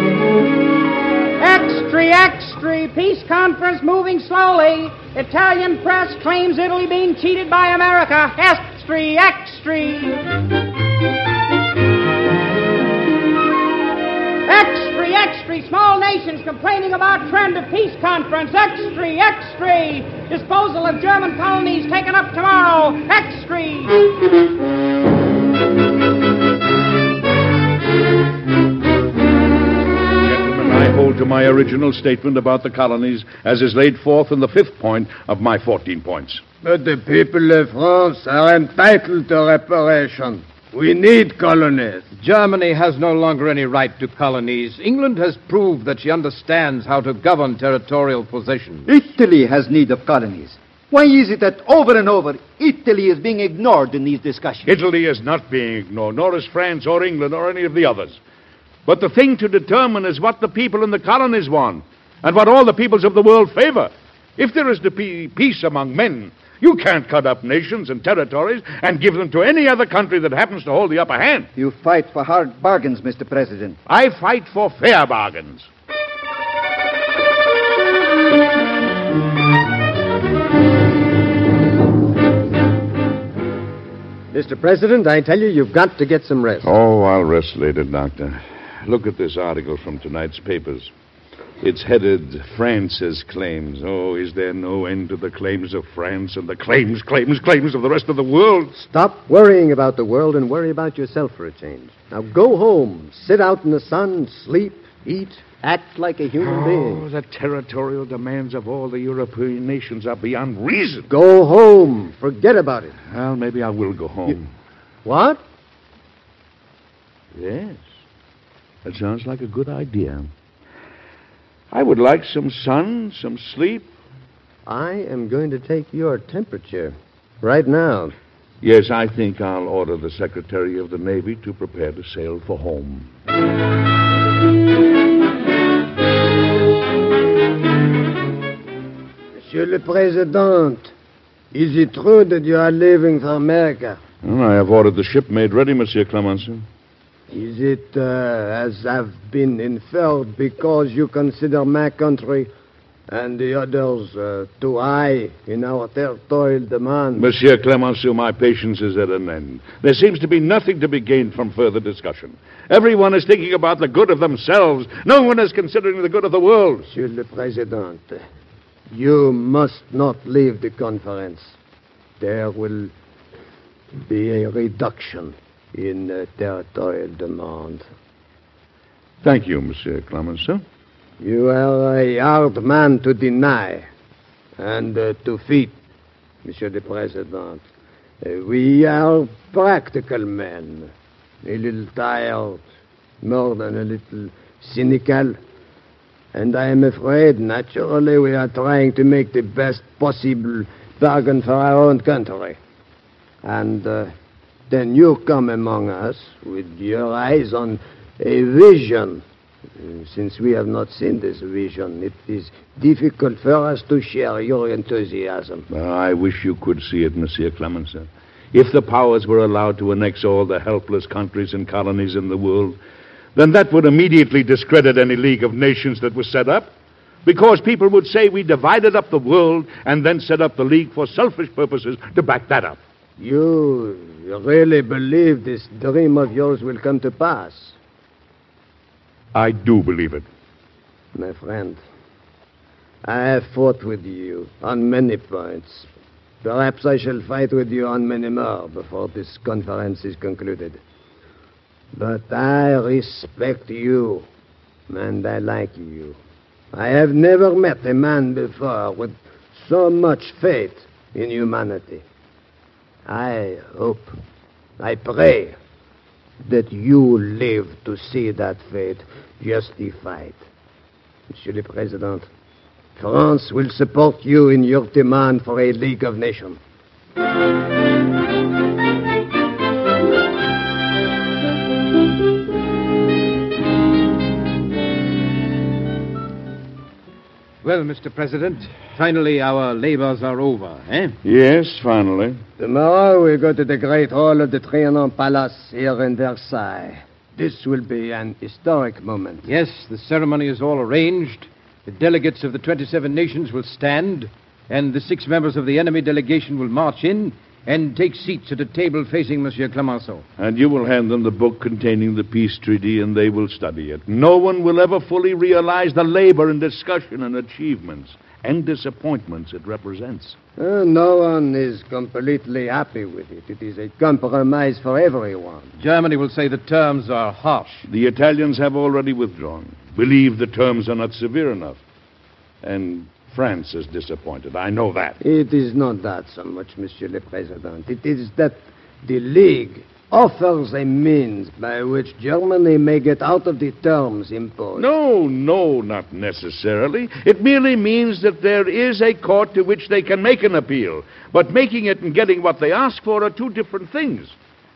X3, X history. Peace conference moving slowly. Italian press claims Italy being cheated by America. History, extra. Extra, extra. Small nations complaining about trend of peace conference. Extra, extra. Disposal of German colonies taken up tomorrow. Extra. Gentlemen, to my original statement about the colonies as is laid forth in the fifth point of my 14 points. But the people of France are entitled to reparation. We need colonies. Germany has no longer any right to colonies. England has proved that she understands how to govern territorial possessions. Italy has need of colonies. Why is it that over and over Italy is being ignored in these discussions? Italy is not being ignored, nor is France or England or any of the others. But the thing to determine is what the people in the colonies want and what all the peoples of the world favor. If there is to be peace among men, you can't cut up nations and territories and give them to any other country that happens to hold the upper hand. You fight for hard bargains, Mr. President. I fight for fair bargains. Mr. President, I tell you, you've got to get some rest. Oh, I'll rest later, Doctor. Look at this article from tonight's papers. It's headed France's claims. Oh, is there no end to the claims of France and the claims, claims, claims of the rest of the world? Stop worrying about the world and worry about yourself for a change. Now go home, sit out in the sun, sleep, eat, act like a human Oh, being. the territorial demands of all the European nations are beyond reason. Go home. Forget about it. Well, maybe I will go home. What? Yes. That sounds like a good idea. I would like some sun, some sleep. I am going to take your temperature right now. Yes, I think I'll order the Secretary of the Navy to prepare to sail for home. Monsieur le Président, is it true that you are leaving for America? Well, I have ordered the ship made ready, Monsieur Clemenceau. Is it, uh, as have been inferred, because you consider my country and the others uh, too high in our territorial demands? Monsieur Clemenceau, my patience is at an end. There seems to be nothing to be gained from further discussion. Everyone is thinking about the good of themselves. No one is considering the good of the world. Monsieur le Président, you must not leave the conference. There will be a reduction in uh, territorial demand. Thank you, Monsieur Clemenceau. You are a hard man to deny and uh, to fit, Monsieur the President. Uh, we are practical men, a little tired, more than a little cynical. And I am afraid, naturally, we are trying to make the best possible bargain for our own country. And uh, then you come among us with your eyes on a vision. Since we have not seen this vision, it is difficult for us to share your enthusiasm. Well, I wish you could see it, Monsieur Clemenceau. If the powers were allowed to annex all the helpless countries and colonies in the world, then that would immediately discredit any League of Nations that was set up. Because people would say we divided up the world and then set up the League for selfish purposes to back that up. You really believe this dream of yours will come to pass? I do believe it. My friend, I have fought with you on many points. Perhaps I shall fight with you on many more before this conference is concluded. But I respect you, and I like you. I have never met a man before with so much faith in humanity. I hope, I pray that you live to see that faith justified. Monsieur le Président, France will support you in your demand for a League of Nations. Well, Mr. President, finally our labors are over, eh? Yes, finally. Tomorrow we go to the great hall of the Trianon Palace here in Versailles. This will be an historic moment. Yes, the ceremony is all arranged. The delegates of the 27 nations will stand, and the six members of the enemy delegation will march in and take seats at a table facing Monsieur Clemenceau. And you will hand them the book containing the peace treaty, and they will study it. No one will ever fully realize the labor and discussion and achievements and disappointments it represents. Uh, no one is completely happy with it. It is a compromise for everyone. Germany will say the terms are harsh. The Italians have already withdrawn, believe the terms are not severe enough. And France is disappointed. I know that. It is not that so much, Monsieur le President. It is that the League offers a means by which Germany may get out of the terms imposed. No, no, not necessarily. It merely means that there is a court to which they can make an appeal. But making it and getting what they ask for are two different things.